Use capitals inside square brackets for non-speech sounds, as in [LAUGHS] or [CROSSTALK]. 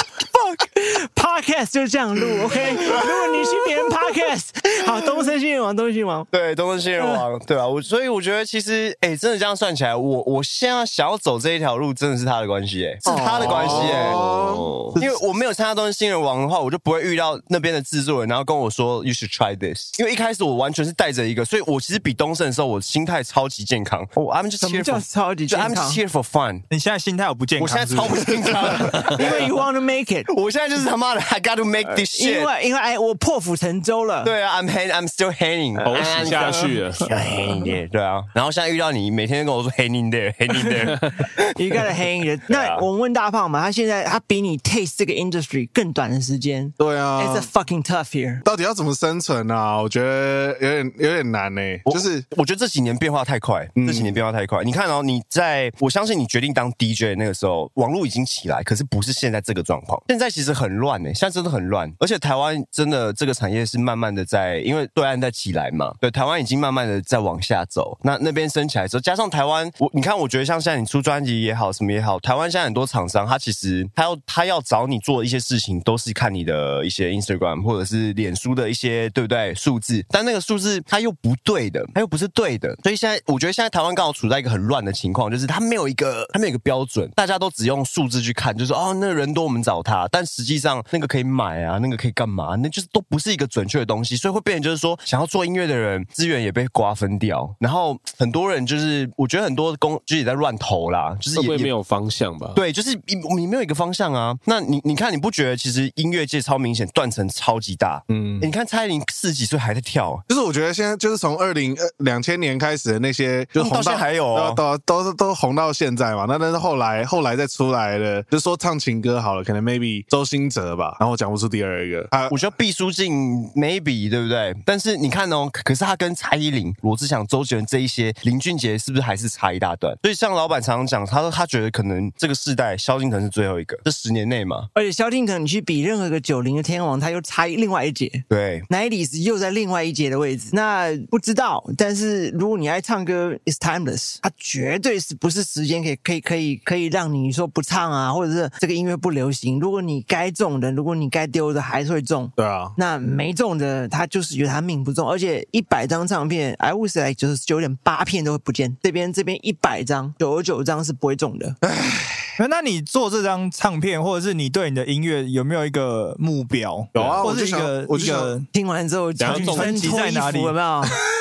Podcast 就是这样录，OK？如果你听别 [LAUGHS] 人 Podcast，好，东森新人王，东森新人王，对，东森新人王，对啊，我所以我觉得其实，哎、真的这样算起来，我我现在想要走这一条路，真的是他的关系、哎，是他的关系、哎、哦哦因为我没有参加东森新人王的话，我就不会遇到那边的制作人，然后跟我说 you should try this，因为一开始我完全是带着一个，所以我其实比东森的时候，我心态超级健康，我、I'm just 什么 here 叫 for 超级就健 I'm 康 just here for fun，你现在心态有不健我康现在是不超是不健康的，因为 you want to make [LAUGHS] it，我现在就是他妈的 I gotta make this [LAUGHS] 因 shit，为因为哎，我破釜沉舟了。对啊，I'm hang, I'm still hanging，狗屎哦下去了。要 hanging there，对啊。然后现在遇到你，每天跟我说 hanging there，hanging there， You gotta hang [LAUGHS] it。那我们问大胖嘛，他现在他比你 taste 这个 industry 更短的时间。对啊 It's a fucking tough here。到底要怎么生存啊？我觉得有点有点难呢、就是我觉得这几年变化太快，这几年变化太快。你看哦，你在我相信你决定当 DJ 的那个时候，网络已经起来，可是不是现在这个状况。现在其实很乱呢、现在真的很乱，而且台湾真的这个产业是慢慢的在，因为对岸在起来嘛，对，台湾已经慢慢的在往下走。那那边升起来之后，加上台湾，我你看，我觉得像现在你出专辑也好，什么也好，台湾现在很多厂商，他其实他要他要找你做一些事情，都是看你的一些 Instagram 或者是脸书的一些对不对数字，但那个数字它又不对的，它又不是对的，所以现在我觉得现在台湾刚好处在一个很乱的情况，就是它没有一个它没有一个标准，大家都只用数字去看，就是哦那个人多我们找他，但实际上那个可以买啊，那个可以干嘛，那就是都不是一个准确的东西，所以会变成就是说想要做音乐的人资源也被瓜分掉，然后很多人就是我觉得很多工就是也在乱投啦，就是会不也会也没有方向吧？对，就是你你没有一个方向啊。那你你看，你不觉得其实音乐界超明显断层超级大？嗯，你看蔡依林四十几岁还在跳，就是我觉得现在就是从二零呃两千年开始的那些，就们嗯是到红现在还有哦都啊都都都红到现在嘛。那但是后来后来再出来的，就说唱情歌好了，可能 maybe 周兴哲吧，然后我讲不出第二个，他我觉得毕书尽 maybe 对不对？但是你看哦，可可是他跟蔡依林、罗志祥、周杰伦这一些，林俊杰是不是还是差一大段？所以像老板常常讲，他说他觉得可能这个世代萧敬腾是最后一个，这十年内嘛。而且萧敬腾，你去比任何一个九零的天王，他又差另外一截。对， 90s 又在另外一节的位置，那不知道。但是如果你爱唱歌，is timeless，它绝对是不是时间可以可以可以可以让你说不唱啊，或者是这个音乐不流行。如果你该中的，如果你该丢的，还是会中。对啊，那没中的，他就是觉得他命不中，而且一百张唱片，I would say 就是九点八片都会不见。这边这边一百张，九十九张是不会中的。那你做这张唱片，或者是你对你的音乐有没有一个目标？有啊或者是一我就个想我就一想个听完之后，想要中全身脱在衣哪里服有没有？